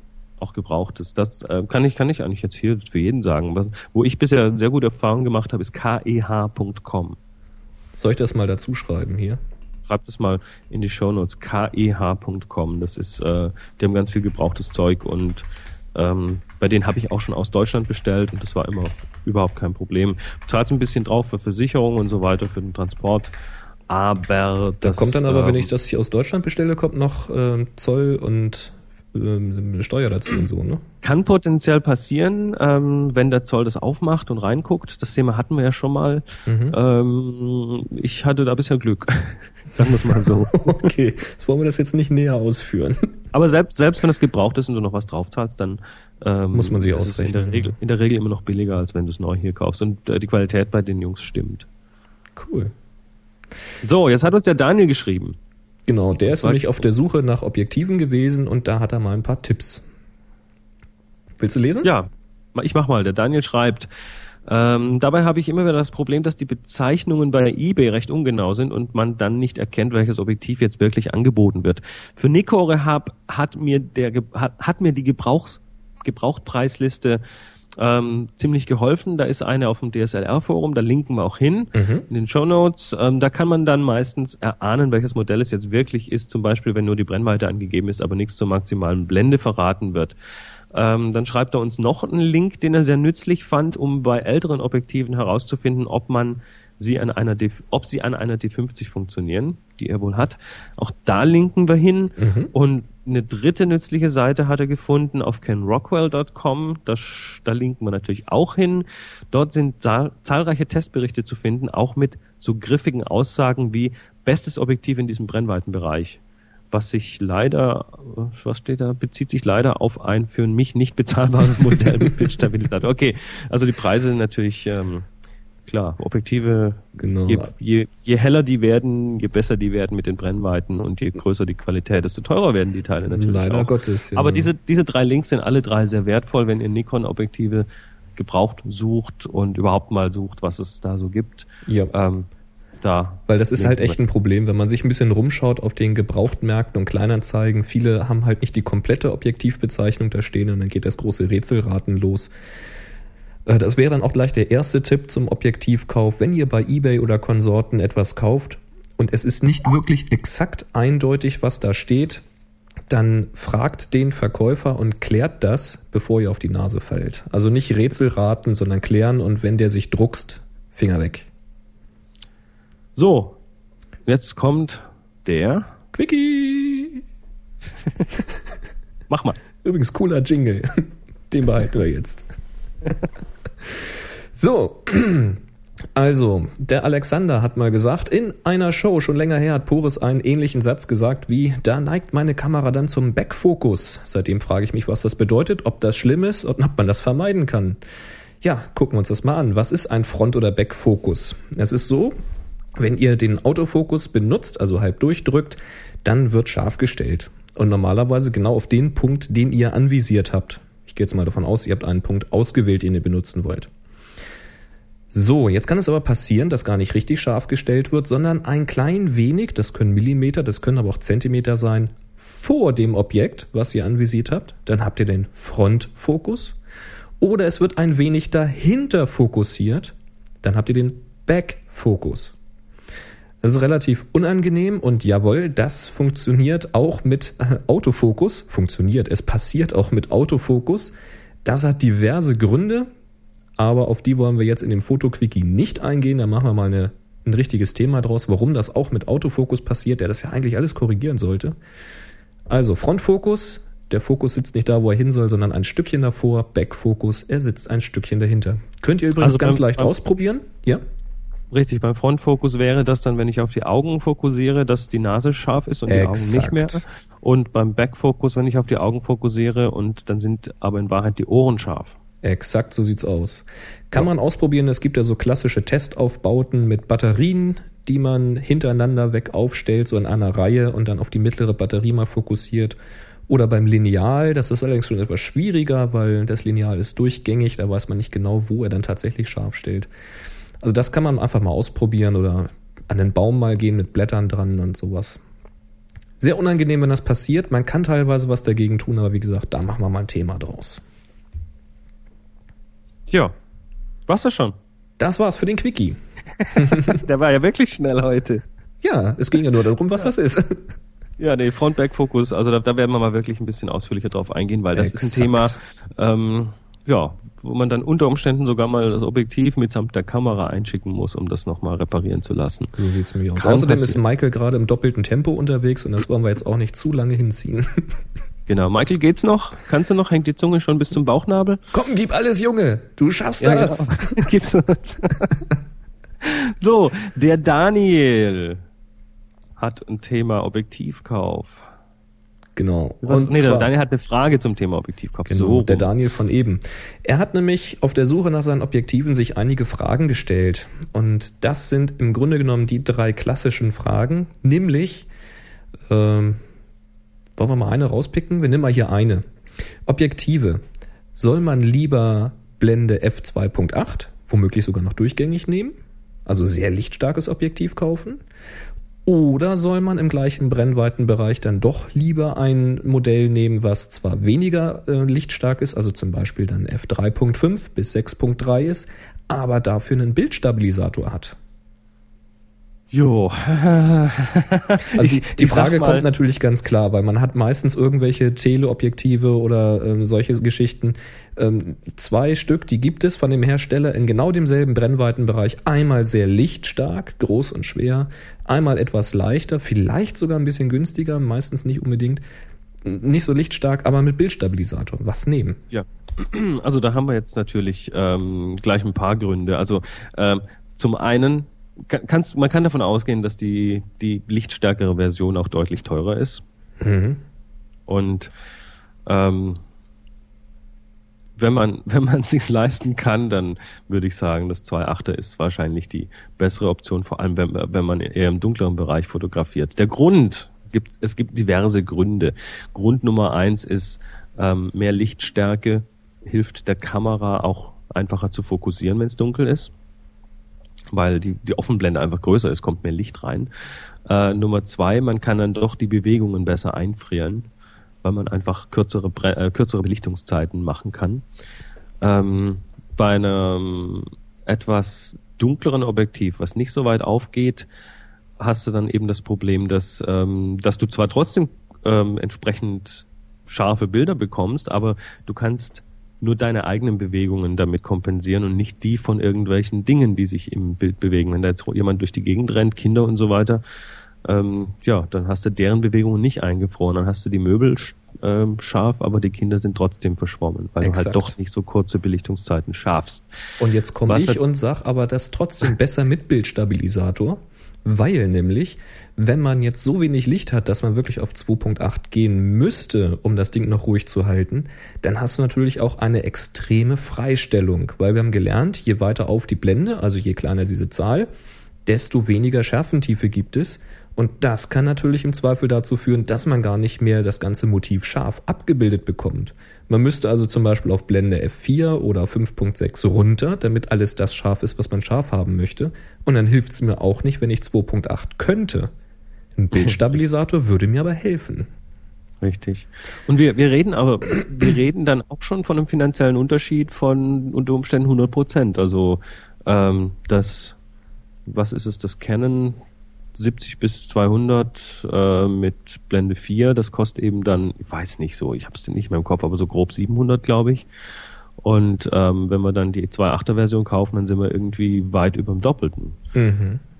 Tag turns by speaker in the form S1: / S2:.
S1: auch gebraucht ist. Das äh, kann ich kann ich eigentlich jetzt hier für jeden sagen. Was, wo ich bisher sehr gute Erfahrungen gemacht habe, ist keh.com.
S2: Soll ich das mal dazu schreiben hier?
S1: Schreibt es mal in die Shownotes keh.com. Das ist, äh, die haben ganz viel gebrauchtes Zeug und ähm, bei denen habe ich auch schon aus Deutschland bestellt und das war immer überhaupt kein Problem. Du zahlst ein bisschen drauf für Versicherung und so weiter, für den Transport. Aber
S2: das. Da kommt dann aber, ähm, wenn ich das hier aus Deutschland bestelle, kommt noch äh, Zoll und ähm, Steuer dazu und so, ne?
S1: Kann potenziell passieren, ähm, wenn der Zoll das aufmacht und reinguckt. Das Thema hatten wir ja schon mal. Mhm. Ähm, ich hatte da bisher Glück. Sagen wir es mal so.
S2: okay, jetzt wollen wir das jetzt nicht näher ausführen.
S1: Aber selbst, selbst wenn es gebraucht ist und du noch was draufzahlst, dann
S2: ähm, muss man sich ausrechnen.
S1: In der, Regel, in der Regel immer noch billiger, als wenn du es neu hier kaufst. Und äh, die Qualität bei den Jungs stimmt.
S2: Cool.
S1: So, jetzt hat uns der Daniel geschrieben.
S2: Genau, der ist nämlich auf der Suche nach Objektiven gewesen und da hat er mal ein paar Tipps. Willst du lesen?
S1: Ja, ich mach mal. Der Daniel schreibt, Ähm, dabei habe ich immer wieder das Problem, dass die Bezeichnungen bei eBay recht ungenau sind und man dann nicht erkennt, welches Objektiv jetzt wirklich angeboten wird. Für Nikkore Hub hat mir der hat, hat mir die Gebrauchs Gebrauchtpreisliste ähm, ziemlich geholfen. Da ist eine auf dem DSLR-Forum, da linken wir auch hin mhm. in den Show Notes. Ähm, da kann man dann meistens erahnen, welches Modell es jetzt wirklich ist. Zum Beispiel, wenn nur die Brennweite angegeben ist, aber nichts zur maximalen Blende verraten wird. Ähm, dann schreibt er uns noch einen Link, den er sehr nützlich fand, um bei älteren Objektiven herauszufinden, ob man sie an einer D, ob sie an einer D50 funktionieren, die er wohl hat. Auch da linken wir hin. Mhm. Und eine dritte nützliche Seite hat er gefunden auf kenrockwell.com. Da, da linken wir natürlich auch hin. Dort sind zahlreiche Testberichte zu finden, auch mit so griffigen Aussagen wie bestes Objektiv in diesem Brennweitenbereich was sich leider, was steht da, bezieht sich leider auf ein für mich nicht bezahlbares Modell mit Bildstabilisator. Okay, also die Preise sind natürlich ähm, klar, Objektive, genau. je, je, je heller die werden, je besser die werden mit den Brennweiten und je größer die Qualität, desto teurer werden die Teile natürlich.
S2: Leider
S1: auch.
S2: Gottes.
S1: Ja. Aber diese, diese drei Links sind alle drei sehr wertvoll, wenn ihr Nikon-Objektive gebraucht sucht und überhaupt mal sucht, was es da so gibt.
S2: Ja. Ähm, da. Weil das ist halt echt ein Problem, wenn man sich ein bisschen rumschaut auf den Gebrauchtmärkten und Kleinanzeigen. Viele haben halt nicht die komplette Objektivbezeichnung da stehen und dann geht das große Rätselraten los. Äh, das wäre dann auch gleich der erste Tipp zum Objektivkauf. Wenn ihr bei eBay oder Konsorten etwas kauft und es ist nicht wirklich exakt eindeutig, was da steht, dann fragt den Verkäufer und klärt das, bevor ihr auf die Nase fällt. Also nicht Rätselraten, sondern klären und wenn der sich druckst, Finger weg.
S1: So, jetzt kommt der
S2: Quickie.
S1: Mach mal.
S2: Übrigens cooler Jingle. Den behalten wir jetzt. so, also, der Alexander hat mal gesagt, in einer Show schon länger her hat Poris einen ähnlichen Satz gesagt wie, da neigt meine Kamera dann zum Backfokus. Seitdem frage ich mich, was das bedeutet, ob das schlimm ist und ob man das vermeiden kann. Ja, gucken wir uns das mal an. Was ist ein Front- oder Backfokus? Es ist so, wenn ihr den Autofokus benutzt, also halb durchdrückt, dann wird scharf gestellt. Und normalerweise genau auf den Punkt, den ihr anvisiert habt. Gehe jetzt mal davon aus, ihr habt einen Punkt ausgewählt, den ihr benutzen wollt. So, jetzt kann es aber passieren, dass gar nicht richtig scharf gestellt wird, sondern ein klein wenig, das können Millimeter, das können aber auch Zentimeter sein, vor dem Objekt, was ihr anvisiert habt. Dann habt ihr den Frontfokus. Oder es wird ein wenig dahinter fokussiert. Dann habt ihr den Backfokus. Das ist relativ unangenehm und jawohl, das funktioniert auch mit äh, Autofokus. Funktioniert, es passiert auch mit Autofokus. Das hat diverse Gründe, aber auf die wollen wir jetzt in dem Fotoquickie nicht eingehen. Da machen wir mal eine, ein richtiges Thema draus, warum das auch mit Autofokus passiert, der das ja eigentlich alles korrigieren sollte. Also Frontfokus, der Fokus sitzt nicht da, wo er hin soll, sondern ein Stückchen davor. Backfokus, er sitzt ein Stückchen dahinter. Könnt ihr übrigens also ganz leicht ausprobieren. Ja?
S1: Richtig, beim Frontfokus wäre das dann, wenn ich auf die Augen fokussiere, dass die Nase scharf ist und Exakt. die Augen nicht mehr. Und beim Backfokus, wenn ich auf die Augen fokussiere und dann sind aber in Wahrheit die Ohren scharf.
S2: Exakt, so sieht's aus. Kann ja. man ausprobieren, es gibt ja so klassische Testaufbauten mit Batterien, die man hintereinander weg aufstellt, so in einer Reihe und dann auf die mittlere Batterie mal fokussiert. Oder beim Lineal, das ist allerdings schon etwas schwieriger, weil das Lineal ist durchgängig, da weiß man nicht genau, wo er dann tatsächlich scharf stellt. Also das kann man einfach mal ausprobieren oder an den Baum mal gehen mit Blättern dran und sowas. Sehr unangenehm, wenn das passiert. Man kann teilweise was dagegen tun, aber wie gesagt, da machen wir mal ein Thema draus.
S1: Ja, war's das schon?
S2: Das war's für den Quickie.
S1: Der war ja wirklich schnell heute.
S2: Ja, es ging ja nur darum, was ja. das ist.
S1: Ja, nee, Front-Back-Fokus, also da, da, werden wir mal wirklich ein bisschen ausführlicher drauf eingehen, weil das Exakt. ist ein Thema, ähm, ja, wo man dann unter Umständen sogar mal das Objektiv mitsamt der Kamera einschicken muss, um das nochmal reparieren zu lassen.
S2: So sieht's mir aus. Kann Außerdem passieren. ist Michael gerade im doppelten Tempo unterwegs und das wollen wir jetzt auch nicht zu lange hinziehen.
S1: Genau, Michael, geht's noch? Kannst du noch? Hängt die Zunge schon bis zum Bauchnabel?
S2: Komm, gib alles, Junge. Du schaffst ja, das. Genau. Gib's uns.
S1: so, der Daniel hat ein Thema Objektivkauf.
S2: Genau.
S1: Was, und nee, zwar, Daniel hat eine Frage zum Thema Objektivkauf.
S2: Genau, so der Daniel von eben. Er hat nämlich auf der Suche nach seinen Objektiven sich einige Fragen gestellt. Und das sind im Grunde genommen die drei klassischen Fragen, nämlich, ähm, wollen wir mal eine rauspicken? Wir nehmen mal hier eine. Objektive. Soll man lieber Blende f2.8, womöglich sogar noch durchgängig nehmen, also sehr lichtstarkes Objektiv kaufen. Oder soll man im gleichen Brennweitenbereich dann doch lieber ein Modell nehmen, was zwar weniger äh, lichtstark ist, also zum Beispiel dann f3.5 bis 6.3 ist, aber dafür einen Bildstabilisator hat?
S1: Jo.
S2: also die, die Frage kommt natürlich ganz klar, weil man hat meistens irgendwelche Teleobjektive oder ähm, solche Geschichten. Ähm, zwei Stück, die gibt es von dem Hersteller in genau demselben Brennweitenbereich. Einmal sehr lichtstark, groß und schwer, einmal etwas leichter, vielleicht sogar ein bisschen günstiger, meistens nicht unbedingt. Nicht so lichtstark, aber mit Bildstabilisator. Was nehmen?
S1: Ja, also da haben wir jetzt natürlich ähm, gleich ein paar Gründe. Also ähm, zum einen kannst, man kann davon ausgehen, dass die, die lichtstärkere Version auch deutlich teurer ist. Mhm. Und ähm, wenn man wenn man es sich leisten kann, dann würde ich sagen, das 2.8er ist wahrscheinlich die bessere Option, vor allem wenn, wenn man eher im dunkleren Bereich fotografiert. Der Grund gibt es gibt diverse Gründe. Grund Nummer eins ist ähm, mehr Lichtstärke hilft der Kamera auch einfacher zu fokussieren, wenn es dunkel ist weil die, die Offenblende einfach größer ist, kommt mehr Licht rein. Äh, Nummer zwei, man kann dann doch die Bewegungen besser einfrieren, weil man einfach kürzere, äh, kürzere Belichtungszeiten machen kann. Ähm, bei einem etwas dunkleren Objektiv, was nicht so weit aufgeht, hast du dann eben das Problem, dass, ähm, dass du zwar trotzdem ähm, entsprechend scharfe Bilder bekommst, aber du kannst nur deine eigenen Bewegungen damit kompensieren und nicht die von irgendwelchen Dingen, die sich im Bild bewegen. Wenn da jetzt jemand durch die Gegend rennt, Kinder und so weiter, ähm, ja, dann hast du deren Bewegungen nicht eingefroren. Dann hast du die Möbel ähm, scharf, aber die Kinder sind trotzdem verschwommen, weil Exakt. du halt doch nicht so kurze Belichtungszeiten schaffst.
S2: Und jetzt komme ich und sag aber das trotzdem besser mit Bildstabilisator, weil nämlich wenn man jetzt so wenig Licht hat, dass man wirklich auf 2.8 gehen müsste, um das Ding noch ruhig zu halten, dann hast du natürlich auch eine extreme Freistellung, weil wir haben gelernt, je weiter auf die Blende, also je kleiner diese Zahl, desto weniger Schärfentiefe gibt es. Und das kann natürlich im Zweifel dazu führen, dass man gar nicht mehr das ganze Motiv scharf abgebildet bekommt. Man müsste also zum Beispiel auf Blende F4 oder 5.6 runter, damit alles das scharf ist, was man scharf haben möchte. Und dann hilft es mir auch nicht, wenn ich 2.8 könnte. Ein Bildstabilisator würde mir aber helfen.
S1: Richtig. Und wir, wir reden aber, wir reden dann auch schon von einem finanziellen Unterschied von unter Umständen 100 Prozent. Also ähm, das, was ist es, das Canon 70 bis 200 äh, mit Blende 4, das kostet eben dann, ich weiß nicht so, ich habe es nicht mehr im Kopf, aber so grob 700, glaube ich. Und ähm, wenn wir dann die 2.8er Version kaufen, dann sind wir irgendwie weit über dem Doppelten. Mhm.